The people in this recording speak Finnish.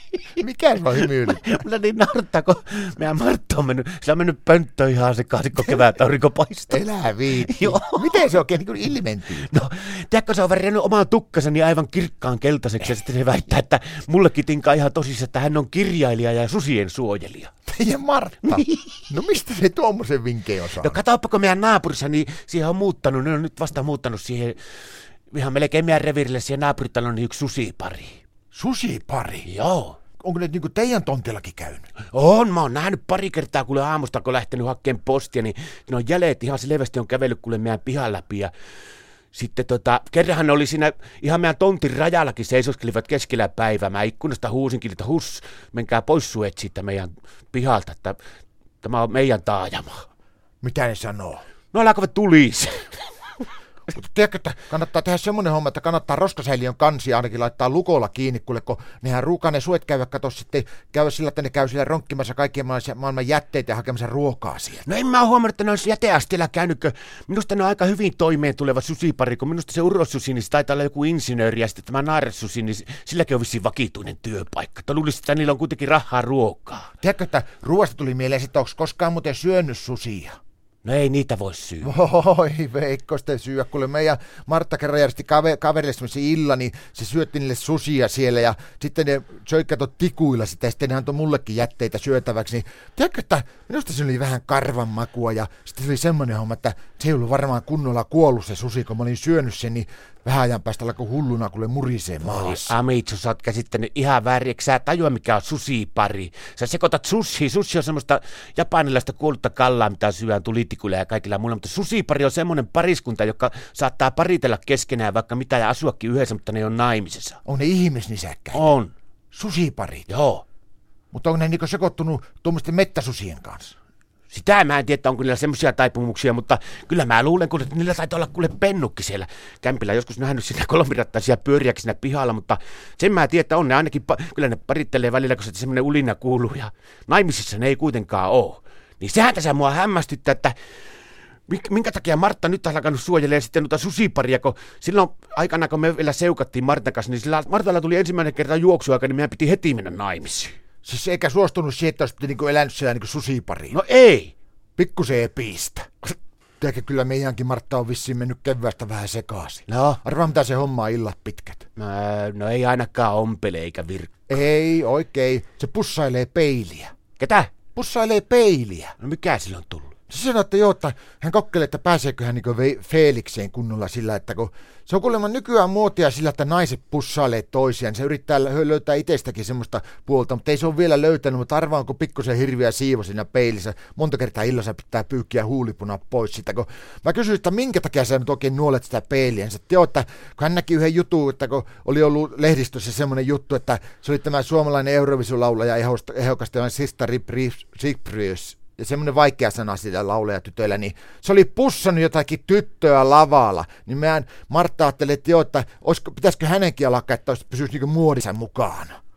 Mikä se on hymyily? Mulla niin narttaa, kun meidän Martta on mennyt, sillä on mennyt pönttö ihan sekaisin, kun kevät aurinko paistaa. Elä viitti. Joo. Miten se oikein niin kuin ilmentyy? No, tiedätkö, se on värjännyt oman tukkansa niin aivan kirkkaan keltaiseksi ja sitten se väittää, että mullekin tinkaa ihan tosissa, että hän on kirjailija ja susien suojelija. Teidän Martta. Niin. No mistä se tuommoisen vinkkejä osaa? No katoppa, kun meidän naapurissa, niin siihen on muuttanut, ne on nyt vasta muuttanut siihen, ihan melkein meidän revirille siihen naapuritalon niin yksi susipari. Susipari. Joo. Onko ne niinku teidän tontillakin käynyt? On, mä oon nähnyt pari kertaa, kuule aamusta, kun lähtenyt hakkeen postia, niin ne on jäljet ihan selvästi on kävellyt kuule meidän pihan läpi ja sitten tota, kerranhan ne oli siinä ihan meidän tontin rajallakin seisoskelivat keskellä päivää. Mä ikkunasta huusinkin, että hus, menkää pois suet siitä meidän pihalta, että tämä on meidän taajama. Mitä ne sanoo? No alkoivat tulis. Mutta tiedätkö, että kannattaa tehdä semmoinen homma, että kannattaa roskasäiliön kansi ainakin laittaa lukolla kiinni, kuule, kun nehän ruukaa ne suet käydä, kato sitten käy sillä, että ne käy siellä ronkkimassa kaikkien maailman- maailman jätteitä ja hakemassa ruokaa siellä. No en mä oo huomannut, että ne olisi jäteastialla käynytkö. Minusta ne on aika hyvin toimeen tuleva susipari, kun minusta se urossusi, niin se taitaa olla joku insinööri ja sitten tämä naaressusi, niin s- silläkin on vissiin vakituinen työpaikka. Että luulisi, että niillä on kuitenkin rahaa ruokaa. Tiedätkö, että ruoasta tuli mieleen, että onko koskaan muuten syönyt susia? No ei niitä voi syy. Voi Veikko, sitä syyä. Kuule meidän Martta kerran järjesti kave, kaverille semmoisen illan, niin se syötti niille susia siellä ja sitten ne söi kato tikuilla sitä ja sitten ne antoi mullekin jätteitä syötäväksi. Niin, tiedätkö, että minusta se oli vähän karvan makua ja sitten se oli semmoinen homma, että se ei ollut varmaan kunnolla kuollut se susi, kun mä olin syönyt sen, niin vähän ajan päästä alkoi hulluna kuule murisee maassa. Amitsu, sä oot käsittänyt ihan väärin, eikö sä tajua mikä on susipari? Sä sekoitat sushi, sushi on semmoista japanilaista kuollutta kallaa, mitä syödään tulitikulla ja kaikilla muilla, mutta susipari on semmoinen pariskunta, joka saattaa paritella keskenään vaikka mitä ja asuakin yhdessä, mutta ne on naimisessa. On ne ihmisnisäkkäitä, On. susiparit, Joo. mutta onko ne niinku sekoittunut tuommoisten mettäsusien kanssa? Sitä mä en tiedä, että onko niillä semmoisia taipumuksia, mutta kyllä mä luulen, kun että niillä taitaa olla kuule pennukki siellä kämpillä. Joskus nähnyt sitä kolmirattaisia pyöriäkin siinä pihalla, mutta sen mä tiedän, että on ne ainakin, pa- kyllä ne parittelee välillä, kun se semmoinen ulina kuuluu ja naimisissa ne ei kuitenkaan oo. Niin sehän tässä mua hämmästyttää, että Mik- Minkä takia Martta nyt on alkanut suojelemaan sitten noita susiparia, kun silloin aikana, kun me vielä seukattiin Martan kanssa, niin sillä Martalla tuli ensimmäinen kerta juoksuaika, niin meidän piti heti mennä naimisiin. Siis eikä suostunut siihen, että olisi niinku elänyt siellä niinku susipariin. No ei, pikkusen epiistä. Tiedätkö, kyllä meidänkin Martta on vissiin mennyt keväästä vähän sekaisin. No. Arvaa, mitä se homma on illat pitkät. No, no ei ainakaan ompele eikä virk. Ei, oikein. Se pussailee peiliä. Ketä? Pussailee peiliä. No mikä sillä on tullut? Se sanoi, että joo, että hän kokeilee, että pääseekö hän niinku Ve- Feelikseen kunnolla sillä, että kun se on kuulemma nykyään muotia sillä, että naiset pussailee toisiaan. Se yrittää lö- löytää itsestäkin semmoista puolta, mutta ei se ole vielä löytänyt, mutta arvaa, onko pikkusen hirviä siivo siinä peilissä. Monta kertaa illassa pitää pyykkiä huulipuna pois sitä, kun mä kysyin, että minkä takia sä nyt oikein nuolet sitä peiliä. Hän sanoi, että joo, että kun hän näki yhden jutun, että kun oli ollut lehdistössä semmoinen juttu, että se oli tämä suomalainen Eurovision-laulaja ehokasta, Sista Riprius, ja semmoinen vaikea sana sillä laulajatytöllä, niin se oli pussannut jotakin tyttöä lavalla. Niin mehän Martta ajatteli, että joo, että olisiko, pitäisikö hänenkin alkaa, että olisi- pysyisi niinku muodissa mukana.